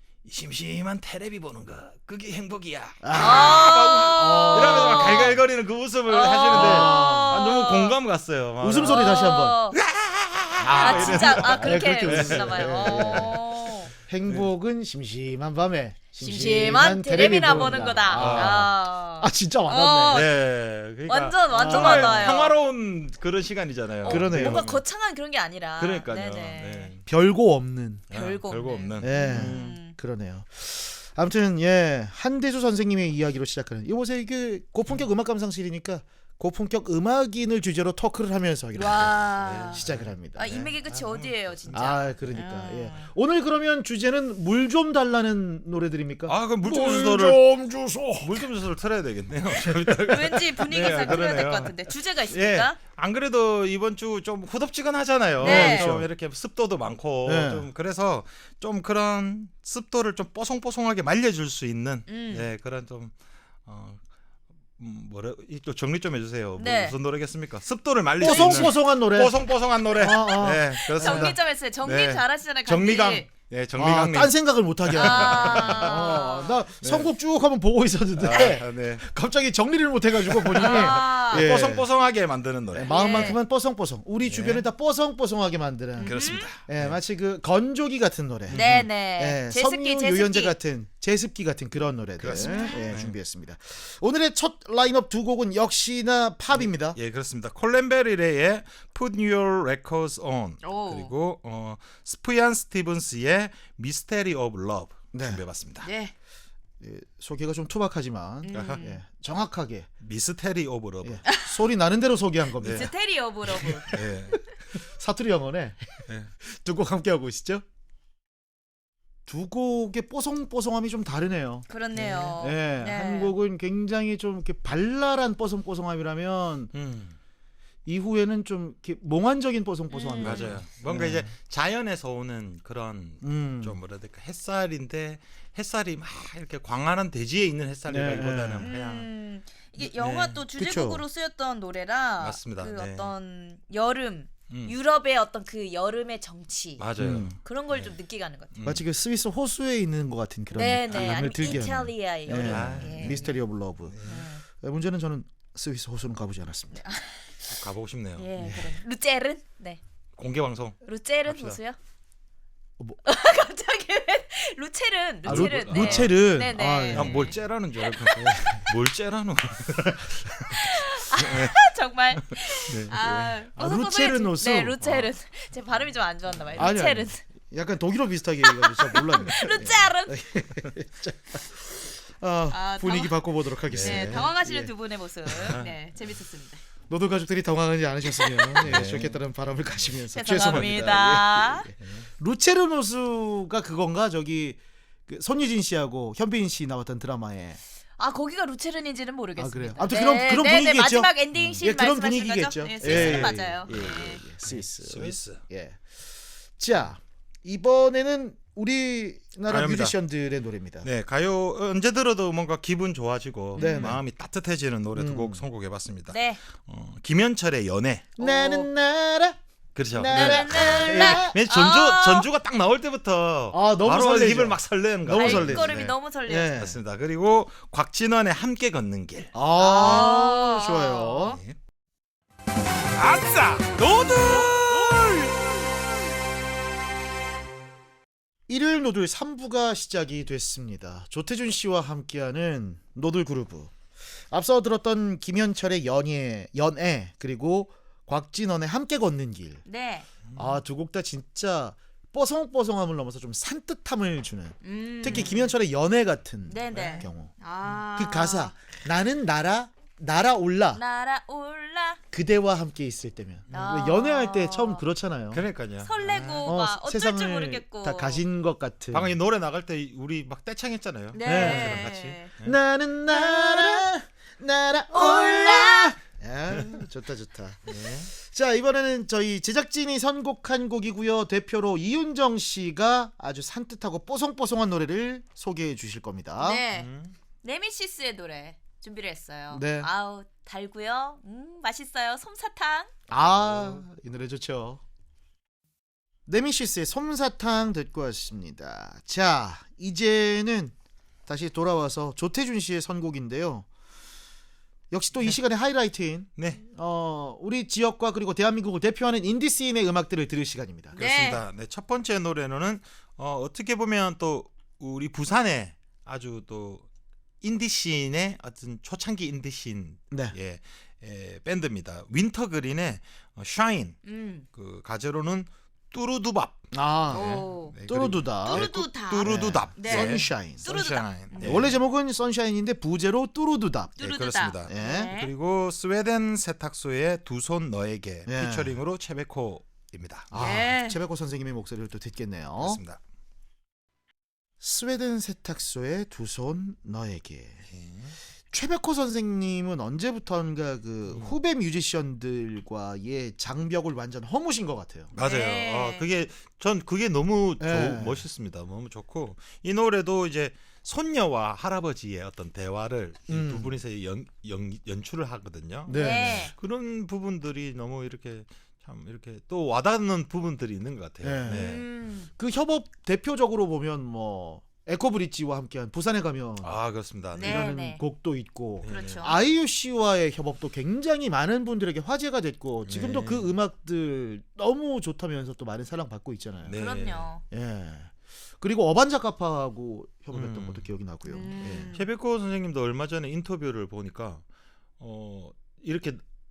이 심심한 테레비 보는 거 그게 행복이야. 아. 이러면서 막 갈갈거리는 그 웃음을 아. 하시는데 아, 너무 공감 갔어요. 막. 웃음소리 다시 한번. 아, 진짜 아 네, 그렇게 그렇게 웃으시나 봐요. 행복은 심심한 밤에 심심한 테레비나 보는. 거다. 아, 아. 아, 진짜 어, 와닿네. 네, 그러니까 완전 완전 정말 맞아요. 평화로운 그런 시간이잖아요. 어, 그러네요. 뭔가 거창한 그런 게 아니라. 그러니까요. 네네. 네. 별거 없는. 별거 별거 없는. 없는. 예. 음. 그러네요. 아무튼 예 한대수 선생님의 이야기로 시작하는 이곳에 이게 고품격 음악 감상실이니까 고품격 음악인을 주제로 토크를 하면서 이렇게 와. 시작을 합니다. 아 인맥의 끝이 어디예요, 진짜. 아 그러니까 음. 예. 오늘 그러면 주제는 물 좀 달라는 노래들입니까? 아, 그럼 물좀 주소를 좀 주소. 물좀 주소를 틀어야 되겠네요. 왠지 분위기상 네, 틀어야 될 그러네요. 것 같은데 주제가 예. 있습니까? 안 그래도 이번 주 좀 후덥지근하잖아요. 네. 좀 그렇죠. 이렇게 습도도 많고 네. 좀 그래서 좀 그런 습도를 좀 뽀송뽀송하게 말려줄 수 있는 음. 네 그런 좀 어, 음, 뭐라 이- 또 정리 좀 해주세요. 뭐 네. 무슨 노래겠습니까? 습도를 말릴 수 있는 뽀송뽀송한 노래. 뽀송뽀송한 노래. 아, 아. 네 그렇습니다. 정리 좀 했어요. 정리 네. 잘하시잖아요. 정리강. 네 아, 정리강님. 딴 생각을 못 하게 하네. 아. 어, 나 선곡 쭉 한번 보고 있었는데 아, 네. 갑자기 정리를 못 해가지고 본인이 아. 예. 뽀송뽀송하게 만드는 노래. 네, 마음만큼은 뽀송뽀송. 우리 주변을 다 뽀송뽀송하게 만드는. 그렇습니다. 예, 마치 그 건조기 같은 노래. 네네. 예, 제습기 섬유 유연제 제습기. 같은 제습기 같은 그런 노래들 그렇습니다. 예, 네. 준비했습니다. 오늘의 첫 라인업 두 곡은 역시나 팝입니다. 예, 그렇습니다. 콜렌 베리레의 Put Your Records On 오. 그리고 어, 스프얀 스티븐스의 Mystery of Love 네. 준비해봤습니다. 네. 예, 소개가 좀 투박하지만 음. 예, 정확하게 미스테리 오브 러브. 예, 소리 나는 대로 소개한 겁니다. 스테리 오브 러브. 예. 사투리 영어네. 네. 두곡 함께 하고 있시죠? 두 곡의 뽀송뽀송함이 좀 다르네요. 그렇네요. 예, 네. 한 곡은 굉장히 좀 이렇게 발랄한 뽀송뽀송함이라면 음, 이후에는 좀 이렇게 몽환적인 뽀송뽀송함이 음. 맞아요. 뭔가 네. 이제 자연에서 오는 그런 음. 좀 뭐라 해야 될까 햇살인데 햇살이 막 이렇게 광활한 대지에 있는 햇살이라기보다는 네. 그냥 음, 이게 영화 네. 또 주제곡으로 쓰였던 노래라 맞습니다. 그 네. 어떤 여름 음, 유럽의 어떤 그 여름의 정치 맞아요. 음. 그런 걸 네. 좀 느끼게 하는 것 같아요. 음. 마치 그 스위스 호수에 있는 것 같은 그런 네네 아니면 들게 하는 이탈리아의 여름. 예, 아, 예. 미스테리 오브 러브 예, 문제는 저는 스위스 호수는 가보지 않았습니다. 가보고 싶네요. 예, 그럼 루체른? 네. 공개 방송. 루체른 갑시다. 호수요? 어, 뭐- 갑자기 왜 루체른, 아, 루, 루체른. 네. 루체른. 네 네. 아, 예. 야, 뭘 째라는 줄 알고. 뭘 째라노? 정말. 네. 아, 아, 뽀송뽀송해지- 루체른 호수? 네, 루체른. 제 발음이 좀 안 좋았나 봐요. 아니, 아니. 루체른. 약간 독일어 비슷하게 잘 몰랐네. 루체른. 아, 아, 분위기 당황- 바꿔보도록 하겠습니다. 네, 당황하시는 예. 두 분의 모습. 네, 재밌었습니다. 노도 가족들이 당황하지 않으셨으면 예, 네. 좋겠다는 바람을 가시면서 죄송합니다. 죄송합니다. 예, 예. 루체른 호수가 그건가 저기 그 손예진 씨하고 현빈 씨 나왔던 드라마에 아, 거기가 루체른인지는 모르겠습니다. 아, 그래요? 아무튼 그런- 그런 네, 분위기겠죠? 네, 마지막 엔딩 씬 예, 그런 말씀하시는 분위기겠죠. 거죠? 네, 스위스는 맞아요. 예, 예, 네. 예, 예. 스위스. 스위스. 예. 자 이번에는 우리나라 아닙니다. 뮤지션들의 노래입니다. 네, 가요 언제 들어도 뭔가 기분 좋아지고 네, 네. 마음이 따뜻해지는 노래 두 음. 곡 선곡해봤습니다. 네. 어, 김현철의 연애. 나는 나라 그렇죠. 나라 네. 나라. 맨 전주 아. 전주가 딱 나올 때부터 아, 너무 바로 설레죠. 입을 막 설레는 거. 너무 아, 설레지. 걸음이 네. 너무 설레요. 예. 맞습니다. 그리고 곽진원의 함께 걷는 길. 아, 아. 좋아요. 네. 아싸 노들. 일요일 노들 3부가 시작이 됐습니다. 조태준 씨와 함께하는 노들 그루브. 앞서 들었던 김현철의 연예, 연애 그리고 곽진원의 함께 걷는 길. 네. 아 두 곡 다 진짜 뽀송뽀송함을 넘어서 좀 산뜻함을 주는. 음. 특히 김현철의 연애 같은 네네. 경우. 아. 그 가사 나는 날아 날아올라 날아올라 그대와 함께 있을 때면 아. 왜 연애할 때 처음 그렇잖아요. 그러니까요. 설레고 어, 막 어쩔 줄 세상을 모르겠고 다 가진 것 같은. 방금 이 노래 나갈 때 우리 막 떼창했잖아요. 네. 네, 같이. 네. 나는 날아 날아올라. 야, 좋다 좋다. 네. 자 이번에는 저희 제작진이 선곡한 곡이고요. 대표로 이윤정 씨가 아주 산뜻하고 뽀송뽀송한 노래를 소개해 주실 겁니다. 네. 음. 네미시스의 노래 준비를 했어요. 네. 아우 달고요. 음 맛있어요. 솜사탕. 아, 이 노래 좋죠. 네미시스의 솜사탕 듣고 왔습니다. 자, 이제는 다시 돌아와서 조태준 씨의 선곡인데요. 역시 또이 시간의 하이라이트인 네. 어, 우리 지역과 그리고 대한민국을 대표하는 인디씬의 음악들을 들을 시간입니다. 네. 그렇습니다. 네. 첫 번째 노래는 어, 어떻게 보면 또 우리 부산의 아주 또 인디씬의 어떤 초창기 인디씬 네. 예, 예, 밴드입니다. 윈터그린의 어, 샤인 음. 그 가제로는 뚜루두밥 아, 오. 네, 뚜루두다. 그리고- 뚜루두답. 뚜루두답 네. 선샤인. 뚜루두답. 선샤인. 네. 네. 원래 제목은 선샤인인데 부제로 뚜루두답. 네, 뚜루두답. 그렇습니다. 예. 네. 그리고 스웨덴 세탁소의 두 손 너에게 예. 피처링으로 체베코입니다. 아, 네. 최백호 선생님의 목소리를 또 듣겠네요. 그렇습니다. 스웨덴 세탁소의 두손 너에게. 예. 최백호 선생님은 언제부턴가 그 음. 후배 뮤지션들과의 장벽을 완전 허무신 것 같아요. 맞아요. 네. 어, 그게 전 그게 너무 조- 네. 멋있습니다. 너무 좋고 이 노래도 이제 손녀와 할아버지의 어떤 대화를 이 음. 두 분이서 연, 연 연출을 하거든요. 네. 네. 그런 부분들이 너무 이렇게 참 이렇게 또 와닿는 부분들이 있는 것 같아요. 네. 네. 음. 그 협업 대표적으로 보면 뭐 에코브릿지와 함께한 부산에 가면 아 그렇습니다. 네. 이라는 곡도 있고 네. 그렇죠. 아이유 씨와의 협업도 굉장히 많은 분들에게 화제가 됐고 지금도 네. 그 음악들 너무 좋다면서 또 많은 사랑 받고 있잖아요. 네. 그럼요. 예. 그리고 어반자카파하고 협업했던 음. 것도 기억이 나고요. 음. 최백호 선생님도 얼마 전에 인터뷰를 보니까 어 이렇게